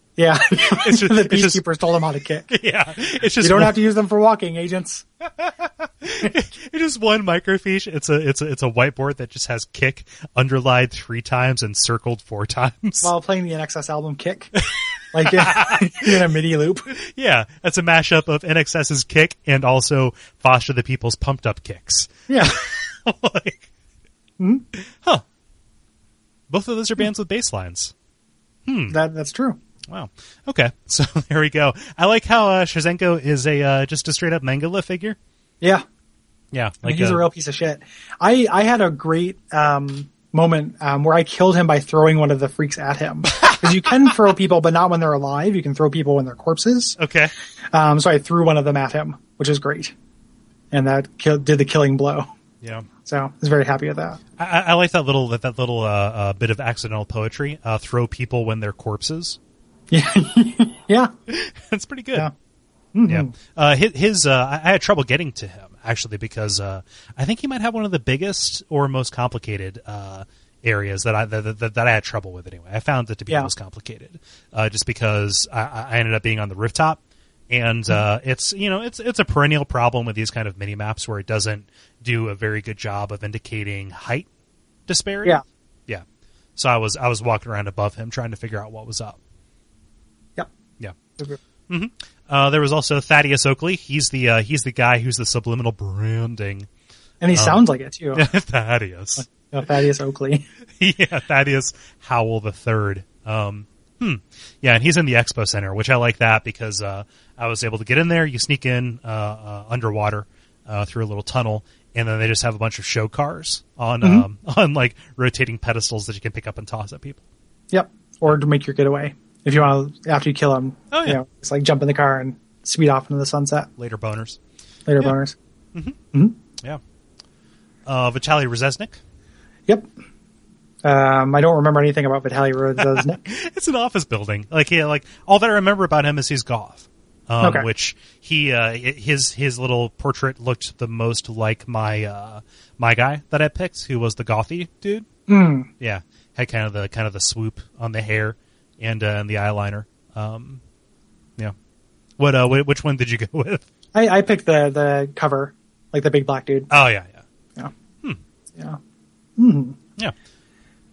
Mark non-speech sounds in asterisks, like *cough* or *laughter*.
Yeah, just- *laughs* the it's just- beekeepers told them how to kick. Yeah, it's just You don't one, have to use them for walking, agents. it's just one microfiche. It's a it's a it's a whiteboard that just has kick underlined three times and circled four *laughs* times. While playing the NXS album, kick like in *laughs* a MIDI loop. yeah, that's a mashup of NXS's kick and also Foster the People's pumped up kicks. *laughs* Yeah, like, Hmm? huh? Both of those are bands with bass lines. that that's true. Wow. Okay, *laughs* so there we go. I like how uh, Shazenko is a uh, just a straight up Mangala figure. Yeah, Yeah, I mean, he's a, real piece of shit. I I had a great um, moment um, where I killed him by throwing one of the freaks at him because you can throw people, but not when they're alive. You can throw people when they're corpses. okay. Um, so I threw one of them at him, which is great, and that kill, did the killing blow. Yeah. So I was very happy with that. I, I I like that little that, that little uh, uh, bit of accidental poetry. Uh, throw people when they're corpses. Yeah, *laughs* That's pretty good. Yeah. Mm-hmm. Yeah. Uh, his, his uh, I I had trouble getting to him actually because uh, I think he might have one of the biggest or most complicated uh, areas that I that, that, that I had trouble with anyway. I found it to be Yeah. the most complicated, uh, just because I, I I ended up being on the rooftop, and uh, Mm-hmm. it's you know it's it's a perennial problem with these kind of mini maps where it doesn't do a very good job of indicating height disparity. Yeah. yeah. So I was I was walking around above him trying to figure out what was up. yep. Yeah. Uh, there was also Thaddeus Oakley. He's the uh, he's the guy who's the subliminal branding. *laughs* And he sounds like it too. Thaddeus, *laughs* Uh, Thaddeus Oakley. yeah, Thaddeus Howell the Third. Um, hmm. Yeah, and he's in the expo center, which I like that because uh, I was able to get in there. You sneak in uh, uh, underwater uh, through a little tunnel, and then they just have a bunch of show cars on um, *laughs* on like rotating pedestals that you can pick up and toss at people. Yep. Or to make your getaway if you want to after you kill him. Oh, yeah. You know, it's like jump in the car and speed off into the sunset. Later boners. Later, boners. Yeah. Uh, Vitaly Rezesnik. Yep. Um, I don't remember anything about Vitaly *laughs* Rhodes. doesn't it? it's an office building. Like yeah, like all that I remember about him is he's Goth. Um, Okay. Which he uh, i- his his little portrait looked the most like my uh, my guy that I picked, who was the gothy dude. Yeah, had kind of the kind of the swoop on the hair and uh, and the eyeliner. Um, yeah, what uh, wh- which one did you go *laughs* with? I, I picked the the cover, like the big black dude. Oh yeah, yeah, Yeah. hmm. Yeah. yeah.